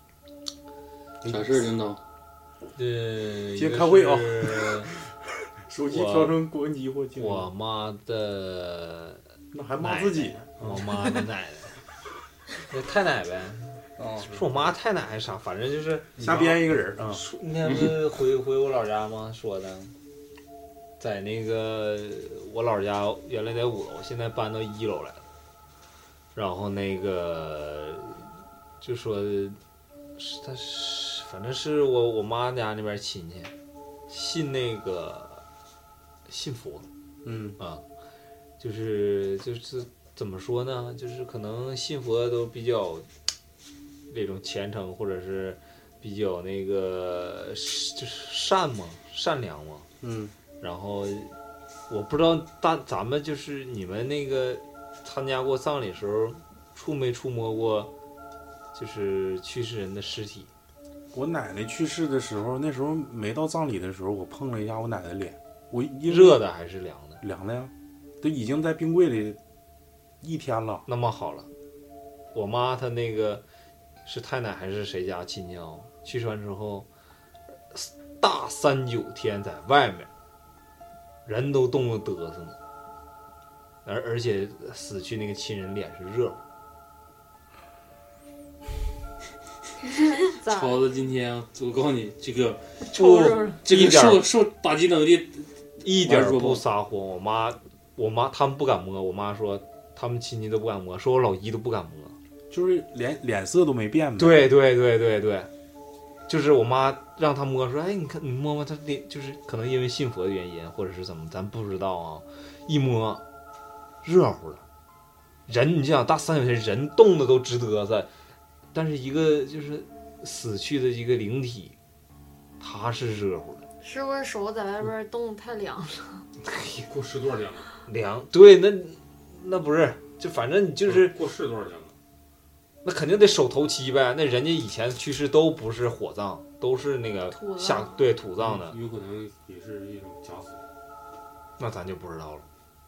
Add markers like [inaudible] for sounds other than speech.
啥事儿领导？呃，接开会啊啊。手机调成国文机或静我妈的，那还骂自己，我妈的奶奶， [laughs] 那太奶呗，啊，说我妈太奶还是啥，反正就是瞎编一个人儿啊，说那天不是回回我老家吗？说的，在那个我老家原来在五楼，现在搬到一楼来了。然后那个就说是他是反正是我我妈家那边亲戚，信那个信佛嗯啊，就是就是怎么说呢？就是可能信佛都比较那种虔诚，或者是比较那个是就是善嘛，善良嘛。嗯，然后我不知道大咱们就是你们那个参加过葬礼时候，触没触摸过就是去世人的尸体？我奶奶去世的时候，那时候没到葬礼的时候，我碰了一下我奶奶脸，我一热的还是凉的？凉的呀，都已经在冰柜里一天了。那么好了，我妈她那个是太奶还是谁家亲戚啊？去世完之后，大三九天在外面，人都冻得嘚瑟呢。而而且死去那个亲人脸是热乎，咋？超子今天啊我告诉你，这 [laughs] 个抽着这一个点儿受受打击能力，一点儿完说吧不撒谎。我妈，我妈他们不敢摸，我妈说他们亲戚都不敢摸，说我老姨都不敢摸。就是脸脸色都没变呗。，对对对对对，就是我妈让她摸，说，哎，你看你摸摸她脸，就是可能因为信佛的原因，或者是怎么，咱不知道啊。一摸，热乎了，人你就想大三九天人冻的都直嘚瑟，但是一个就是死去的一个灵体，他是热乎的，是不是手在外边冻太凉了？过 [laughs] 世多少年了？凉。对，那那不是，就反正你就是过世多少年了？那肯定得手头七呗。那人家以前去世都不是火葬，都是那个土葬下对土葬的。有可能也是一种假死。那咱就不知道了。